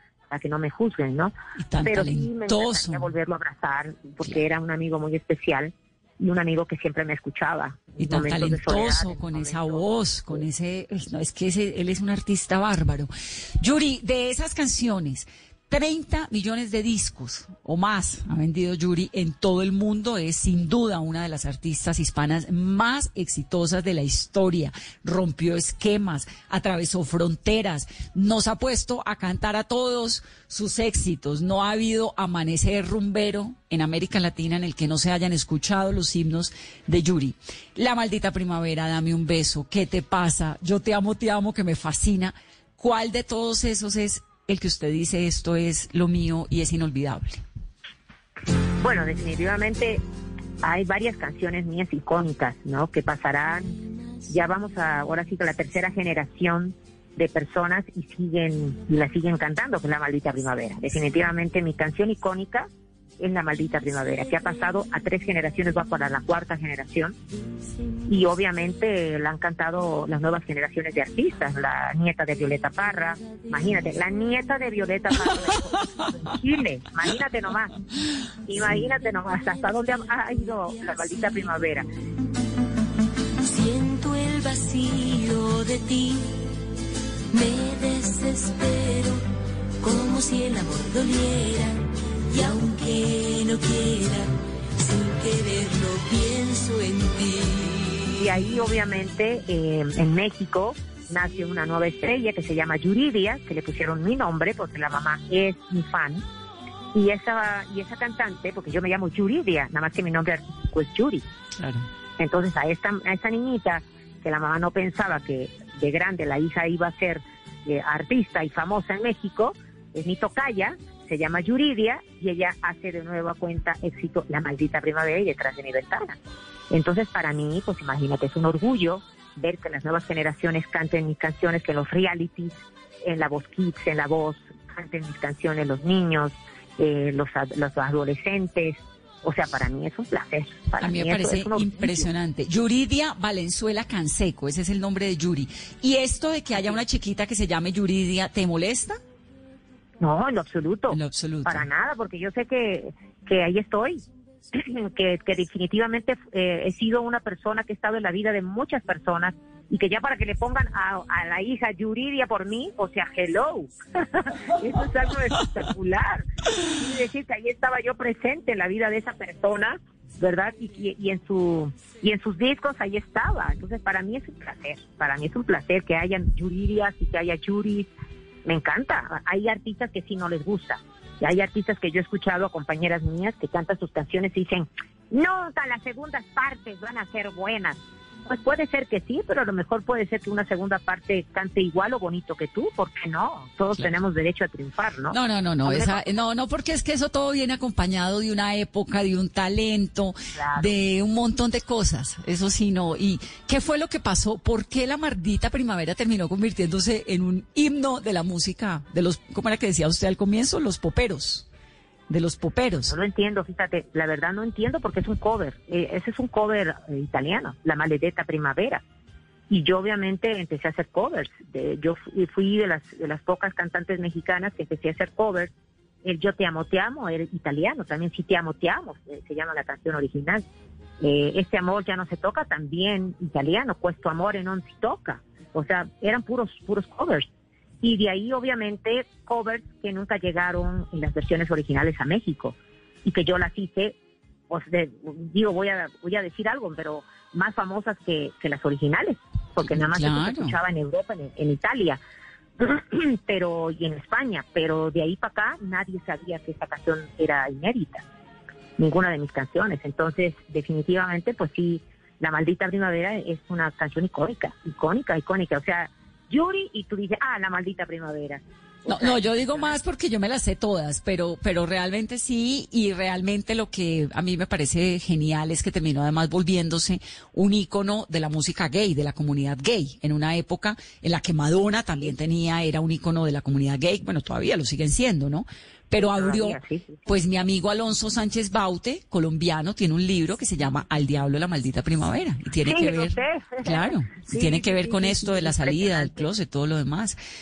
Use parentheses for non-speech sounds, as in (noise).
para que no me juzguen, ¿no? Y tan pero sí me talentoso. encantaría volverlo a abrazar, porque Claro. era un amigo muy especial y un amigo que siempre me escuchaba. Y tan talentoso, soledad, con esa voz, con ese... No, es que ese- él es un artista bárbaro. Yuri, de esas canciones, 30 millones de discos o más ha vendido Yuri en todo el mundo. Es sin duda una de las artistas hispanas más exitosas de la historia. Rompió esquemas, atravesó fronteras, nos ha puesto a cantar a todos sus éxitos. No ha habido amanecer rumbero en América Latina en el que no se hayan escuchado los himnos de Yuri. La maldita primavera, dame un beso, ¿qué te pasa? Yo te amo, te amo, que me fascina. ¿Cuál de todos esos es el que usted dice esto es lo mío y es inolvidable? Bueno, definitivamente hay varias canciones mías icónicas, ¿no? Que pasarán, ya vamos a, ahora sí, con la tercera generación de personas y siguen, y la siguen cantando, que es La Maldita Primavera. Definitivamente mi canción icónica es La Maldita Primavera, que ha pasado a tres generaciones, va para la cuarta generación. Y obviamente la han cantado las nuevas generaciones de artistas, la nieta de Violeta Parra, imagínate, la nieta de Violeta Parra en Chile, imagínate nomás, imagínate nomás, hasta dónde ha ido La Maldita Primavera. Siento el vacío de ti, me desespero, como si el amor doliera, y aunque no quiera, sin quererlo pienso en ti. Y ahí obviamente eh, en México nace una nueva estrella que se llama Yuridia, que le pusieron mi nombre porque la mamá es mi fan. Y esa, y esa cantante, porque yo me llamo Yuridia, nada más que mi nombre artístico es Yuri. Claro. Entonces a esta, a esta niñita, que la mamá no pensaba que de grande la hija iba a ser eh, artista y famosa en México, es mi tocaya, se llama Yuridia, y ella hace de nueva cuenta éxito La Maldita Primavera y detrás de mi ventana. Entonces para mí, pues imagínate, es un orgullo ver que las nuevas generaciones canten mis canciones, que en los realities, en la voz kids, en la voz, canten mis canciones los niños, eh, los, los adolescentes. O sea, para mí es un placer. Para A mí me parece es impresionante. Yuridia Valenzuela Canseco, ese es el nombre de Yuri. ¿Y esto de que haya una chiquita que se llame Yuridia, te molesta? No, en lo absoluto. En lo absoluto. Para nada, porque yo sé que, que ahí estoy. (clears throat) que, que definitivamente eh, he sido una persona que ha estado en la vida de muchas personas y que ya para que le pongan a, a la hija Yuridia por mí, o sea, hello. (laughs) Eso es algo espectacular. Y decir que ahí estaba yo presente en la vida de esa persona, ¿verdad? Y, y, y en su y en sus discos ahí estaba. Entonces, para mí es un placer. Para mí es un placer que hayan Yuridias y que haya Yuris. Me encanta. Hay artistas que sí no les gusta. Y hay artistas que yo he escuchado a compañeras mías que cantan sus canciones y dicen, nunca las segundas partes van a ser buenas. Pues puede ser que sí, pero a lo mejor puede ser que una segunda parte cante igual o bonito que tú, ¿por qué no? Todos Claro. tenemos derecho a triunfar, ¿no? No, no, no, no, esa, no, no, porque es que eso todo viene acompañado de una época, de un talento, Claro. de un montón de cosas. Eso sí, no. ¿Y qué fue lo que pasó? ¿Por qué la maldita primavera terminó convirtiéndose en un himno de la música, de los, ¿cómo era que decía usted al comienzo? Los poperos. De los poperos. No lo entiendo, fíjate, la verdad no entiendo porque es un cover. Eh, ese es un cover eh, italiano, La Maledetta Primavera. Y yo obviamente empecé a hacer covers. De, yo fui, de las de las pocas cantantes mexicanas que empecé a hacer covers. El Yo te amo, te amo, era italiano. También Sí te amo, te amo, eh, se llama la canción original. Eh, este amor ya no se toca, también italiano. Questo amore non si toca. O sea, eran puros puros covers. Y de ahí, obviamente, covers que nunca llegaron en las versiones originales a México. Y que yo las hice, pues de- digo, voy a, voy a decir algo, pero más famosas que, que las originales. Porque nada más eso se Claro. escuchaba en Europa, en, en Italia. (clears throat) pero y en España, pero de ahí para acá nadie sabía que esta canción era inédita, ninguna de mis canciones. Entonces, definitivamente, pues sí, La Maldita Primavera es una canción icónica, icónica, icónica. O sea, Yuri y tú dices, ah, La Maldita Primavera. No, no, yo digo más porque yo me las sé todas, pero, pero realmente sí, y realmente lo que a mí me parece genial es que terminó además volviéndose un ícono de la música gay, de la comunidad gay, en una época en la que Madonna también tenía, era un ícono de la comunidad gay, bueno, todavía lo siguen siendo, ¿no? Pero abrió, pues mi amigo Alonso Sánchez Baute, colombiano, tiene un libro que se llama Al Diablo la Maldita Primavera, y tiene Sí, que ver, claro, Sí, tiene que ver con esto de la salida del closet, todo lo demás.